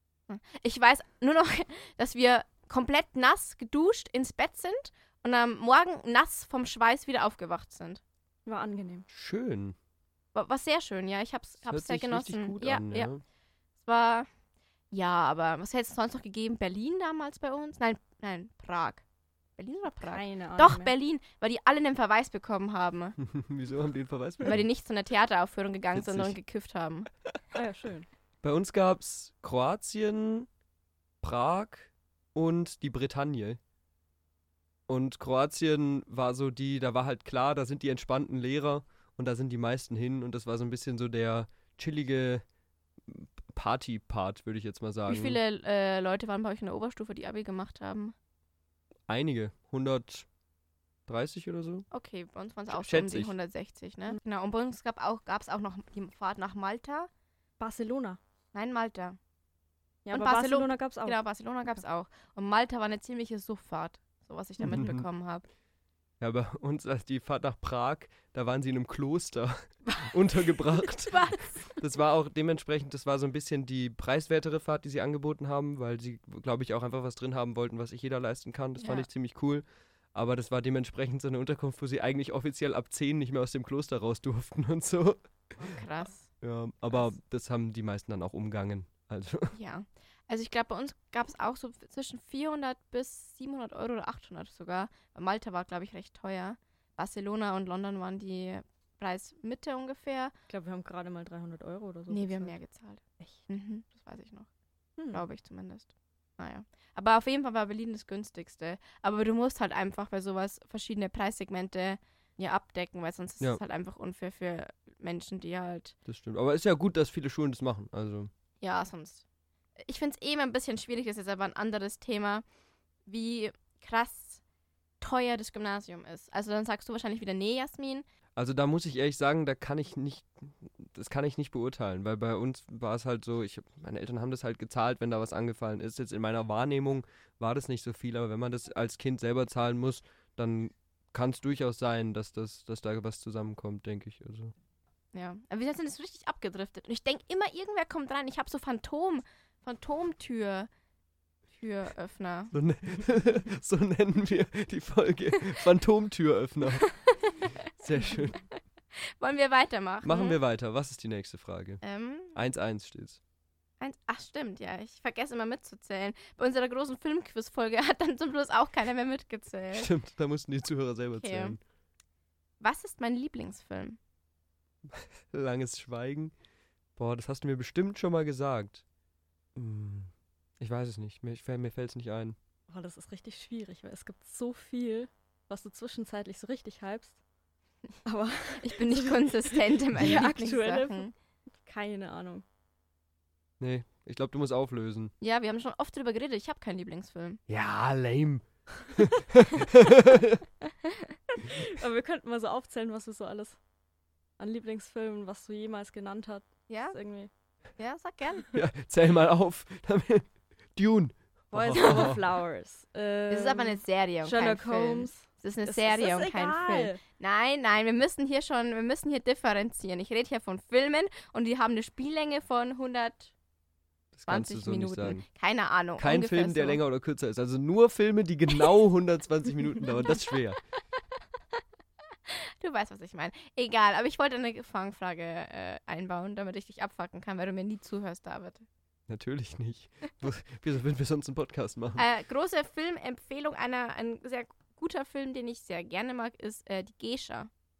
Ich weiß nur noch, dass wir komplett nass geduscht ins Bett sind und am Morgen nass vom Schweiß wieder aufgewacht sind. War angenehm. Schön. War, war sehr schön, ja. Ich hab's, Das hört hab's sehr sich genossen. richtig gut ja, an, ja. ja. Es war. Ja, aber was hätte es sonst noch gegeben? Berlin damals bei uns? Nein, nein, Prag. Berlin oder Prag? Keine Ahnung. Doch, mehr. Berlin, weil die alle einen Verweis bekommen haben. Wieso haben die den Verweis Weil die nicht zu einer Theateraufführung gegangen sind, Witzig. sondern gekifft haben. Ah, ja, schön. Bei uns gab es Kroatien, Prag und die Bretagne. Und Kroatien war so die, da war halt klar, da sind die entspannten Lehrer und da sind die meisten hin. Und das war so ein bisschen so der chillige Party-Part, würde ich jetzt mal sagen. Wie viele äh, Leute waren bei euch in der Oberstufe, die Abi gemacht haben? Einige. 130 oder so. Okay, bei uns waren es auch schon um Schätze die ich. 160, ne? Mhm. Genau, und bei uns gab es auch, gab's auch noch die Fahrt nach Malta. Barcelona. Nein, Malta. Ja, Und aber Barcelo- Barcelona gab es auch. Genau, Barcelona gab es auch. Und Malta war eine ziemliche Suchtfahrt, so was ich da Mhm. mitbekommen habe. Ja, bei uns, als die Fahrt nach Prag, da waren sie in einem Kloster untergebracht. Was? Das war auch dementsprechend, das war so ein bisschen die preiswertere Fahrt, die sie angeboten haben, weil sie, glaube ich, auch einfach was drin haben wollten, was sich jeder leisten kann. Das fand Ja. ich ziemlich cool. Aber das war dementsprechend so eine Unterkunft, wo sie eigentlich offiziell ab 10 nicht mehr aus dem Kloster raus durften und so. Krass. Ja, aber Krass. das haben die meisten dann auch umgangen. Also, Ja. Also ich glaube, bei uns gab es auch so zwischen 400 bis 700 Euro oder 800 sogar. Bei Malta war, glaube ich, recht teuer. Barcelona und London waren die Preismitte ungefähr. Ich glaube, wir haben gerade mal 300 Euro oder so. nee, wir haben mehr gezahlt. bezahlt. Echt? Mhm, das weiß ich noch. Hm. Glaube ich zumindest. Naja. Aber auf jeden Fall war Berlin das günstigste. Aber du musst halt einfach bei sowas verschiedene Preissegmente ja abdecken, weil sonst ist Ja. es halt einfach unfair für Menschen, die halt, das stimmt. Aber ist ja gut, dass viele Schulen das machen. Also, ja, sonst. Ich finde es eben ein bisschen schwierig, das ist jetzt aber ein anderes Thema, wie krass teuer das Gymnasium ist. Also dann sagst du wahrscheinlich wieder, nee, Jasmin. Also da muss ich ehrlich sagen, da kann ich nicht, das kann ich nicht beurteilen, weil bei uns war es halt so, ich, hab- meine Eltern haben das halt gezahlt, wenn da was angefallen ist. Jetzt in meiner Wahrnehmung war das nicht so viel, aber wenn man das als Kind selber zahlen muss, dann kann es durchaus sein, dass das, dass da was zusammenkommt, denke ich. Also Ja. Aber wir sind jetzt richtig abgedriftet. Und ich denke immer, irgendwer kommt rein. Ich habe so Phantom, Phantomtür, Türöffner. so, ne so nennen wir die Folge Phantomtüröffner. Sehr schön. Wollen wir weitermachen? Machen wir weiter. Was ist die nächste Frage? Ähm, 1-1 steht's. eins, ach stimmt, ja. Ich vergesse immer mitzuzählen. Bei unserer großen Filmquiz-Folge hat dann zum Schluss auch keiner mehr mitgezählt. Stimmt, da mussten die Zuhörer selber Äh? Okay. zählen. Was ist mein Lieblingsfilm? Langes Schweigen. Boah, das hast du mir bestimmt schon mal gesagt. Hm, Ich weiß es nicht. Mir, ich, fäll- mir fällt es nicht ein. Oh, das ist richtig schwierig, weil es gibt so viel, was du zwischenzeitlich so richtig hypst. Aber Ich bin nicht konsistent in meinen Die aktuelle Lieblingssachen. keine Ahnung. Nee, ich glaube, du musst auflösen. Ja, wir haben schon oft drüber geredet. Ich habe keinen Lieblingsfilm. Ja, lame. Aber wir könnten mal so aufzählen, was wir so alles an Lieblingsfilmen, was du jemals genannt hast. Ja, Ist irgendwie. ja, sag gern. ja, zähl mal auf. damit- Dune. Boys Over Flowers. Ähm, Es ist aber eine Serie und Sherlock kein Film. Holmes. Es ist eine Es- es Serie ist und kein egal. Film. Nein, nein, wir müssen hier schon, wir müssen hier differenzieren. Ich rede hier von Filmen und die haben eine Spiellänge von 120 Das kannst du so nicht Minuten. sagen. Keine Ahnung. Kein ungefähr Film, der so. länger oder kürzer ist. Also nur Filme, die genau 120 Minuten dauern. Das ist schwer. Du weißt, was ich meine. Egal, aber ich wollte eine Fangfrage äh, einbauen, damit ich dich abfacken kann, weil du mir nie zuhörst, David. Natürlich nicht. Wo- Wieso würden wir sonst einen Podcast machen? Äh, große Filmempfehlung, einer, ein sehr guter Film, den ich sehr gerne mag, ist äh, Die Geisha.